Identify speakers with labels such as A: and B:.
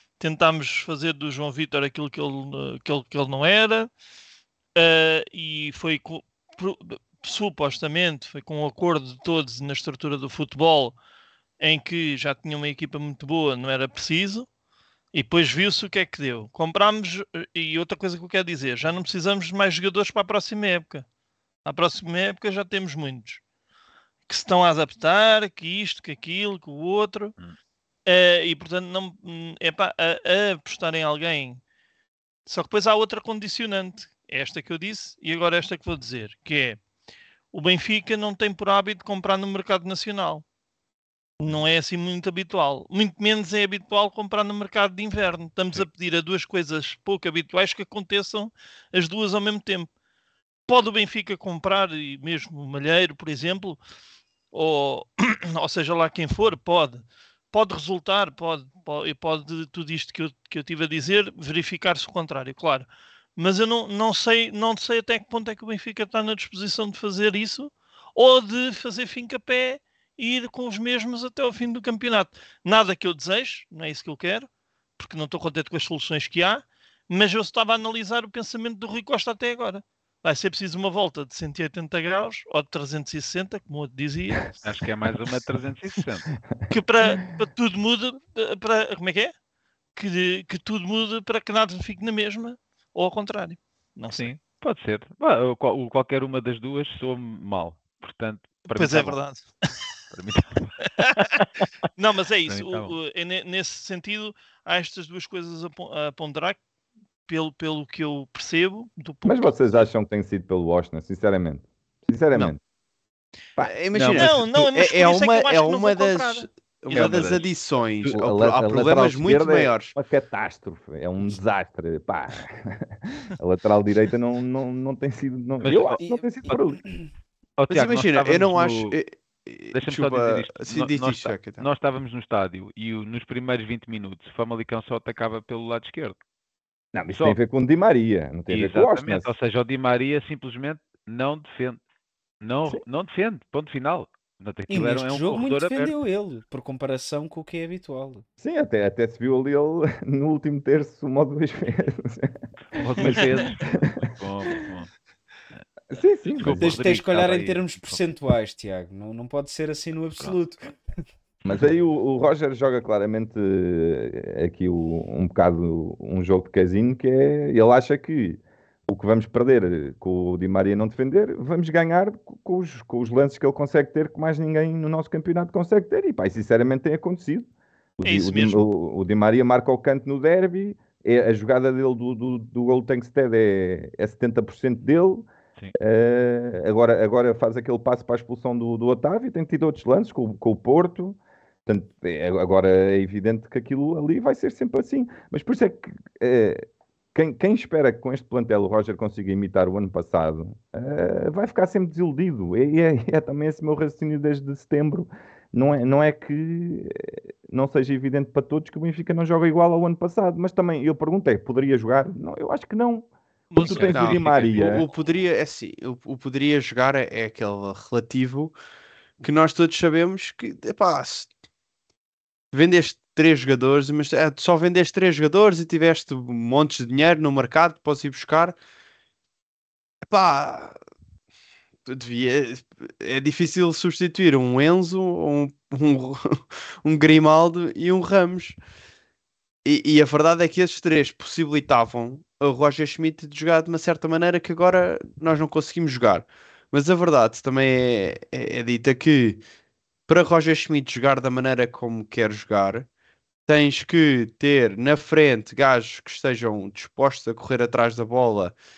A: tentámos fazer do João Vitor aquilo que ele, que ele, não era, uh, e foi supostamente foi com um acordo de todos na estrutura do futebol em que já tinha uma equipa muito boa, não era preciso, e depois viu-se o que é que deu. Comprámos, eh, e outra coisa que eu quero dizer, já não precisamos de mais jogadores para a próxima época. À próxima época já temos muitos que se estão a adaptar, que isto, que aquilo, que o outro,
B: Hum.
A: eh, e portanto não é pá, a, a apostar em alguém. Só que depois há outra condicionante, é esta que eu disse, e agora esta que vou dizer, que é o Benfica não tem por hábito comprar no mercado nacional. Não é assim muito habitual. Muito menos é habitual comprar no mercado de inverno. Estamos a pedir a duas coisas pouco habituais que aconteçam as duas ao mesmo tempo. Pode o Benfica comprar, e mesmo o Malheiro, por exemplo, ou, ou seja lá quem for, pode. Pode resultar, pode, pode, pode tudo isto que eu, que eu tive a dizer, verificar-se o contrário, claro. Mas eu não, não, sei, não sei até que ponto é que o Benfica está na disposição de fazer isso ou de fazer fim-capé e ir com os mesmos até ao fim do campeonato. Nada que eu desejo, não é isso que eu quero, porque não estou contente com as soluções que há, mas eu estava a analisar o pensamento do Rui Costa até agora. Vai ser preciso uma volta de 180 graus ou de 360, como o outro dizia,
B: Acho que é mais uma 360.
A: que para, para tudo mude, eh, para, como é que é? Que, que tudo mude para que nada fique na mesma, ou ao contrário. Não sei.
B: Sim, pode ser. Qual- qualquer uma das duas soa-me mal. Portanto,
A: Pois
B: tá
A: é
B: bom.
A: verdade.
B: Para mim tá.
A: Não, mas é isso.
B: tá
A: o- o- é ne- nesse sentido, há estas duas coisas a ponderar, pelo, pelo que eu percebo. Do
C: Mas vocês acham que tem sido pelo Washington, sinceramente? Sinceramente.
D: Pá, Imagina,
A: Não, não,
D: é, é
A: é que
D: uma, é uma das, uma das adições.
C: A a
D: há problemas muito
C: esquerda é
D: maiores.
C: Uma catástrofe, é um desastre. Pá. A lateral direita não, não, não tem sido. Não,
B: Mas,
C: eu acho que não tem sido por.
B: Ó,
D: Mas
B: Tiago, nós
D: imagina, eu não
B: estávamos
D: acho.
B: no-
D: eh, eh,
B: Deixa-me só dizer isto. No-
D: diz
B: nós,
D: Checa, então.
B: nós estávamos no estádio e nos primeiros 20 minutos o Famalicão só atacava pelo lado esquerdo.
C: Não, mas isso
B: Só.
C: tem a ver com o Di Maria, não tem a ver com o.
B: Exatamente. Ou seja, o Di Maria simplesmente não defende. Não,
C: Sim.
B: não defende. Ponto final.
E: E neste
B: é um
E: jogo muito
B: corredor aberto.
E: defendeu ele, por comparação com o que é habitual.
C: Sim, até, até se viu ali ele no último terço uma ou duas vezes.
B: Algumas vezes. Muito bom, muito bom.
C: Sim, sim.
B: Desculpa,
C: mas-
E: Tens, tens que olhar em termos percentuais, Tiago. Não, não pode ser assim no absoluto.
C: Mas aí o, o Roger joga claramente eh, aqui o- um bocado um jogo de casino que é ele acha que o que vamos perder eh, com o Di Maria não defender, vamos ganhar co- com os, com os lances que ele consegue ter que mais ninguém no nosso campeonato consegue ter. E pá, sinceramente tem acontecido. O,
A: É
C: Di,
A: isso mesmo.
C: o- o Di Maria marca o canto no derby, é, a jogada dele do, do, do gol Tankstead é, é 70% dele. Eh, agora, agora faz aquele passo para a expulsão do, do Otávio, tem tido outros lances com, com o Porto. Portanto, é- agora é evidente que aquilo ali vai ser sempre assim. Mas por isso é que eh, quem, quem espera que com este plantel o Roger consiga imitar o ano passado eh, vai ficar sempre desiludido. E é, é também esse meu raciocínio desde setembro. Não é, não é que eh, não seja evidente para todos que o Benfica não joga igual ao ano passado, mas também eu perguntei, poderia jogar? Não, eu acho que não.
A: Não
C: tu tens o Di
D: Não,
C: Maria.
D: O, o poderia, é assim, o, o poderia jogar é, é aquele relativo que nós todos sabemos que, epá, se vendeste três jogadores, mas é, só vendeste três jogadores e tiveste montes de dinheiro no mercado, podes ir buscar. Epá, devia, é difícil substituir um Enzo, um, um, um Grimaldo e um Ramos. E, e a verdade é que esses três possibilitavam o Roger Schmidt de jogar de uma certa maneira que agora nós não conseguimos jogar. Mas a verdade também é, é, é dita que para Roger Schmidt jogar da maneira como quer jogar, tens que ter na frente gajos que estejam dispostos a correr atrás da bola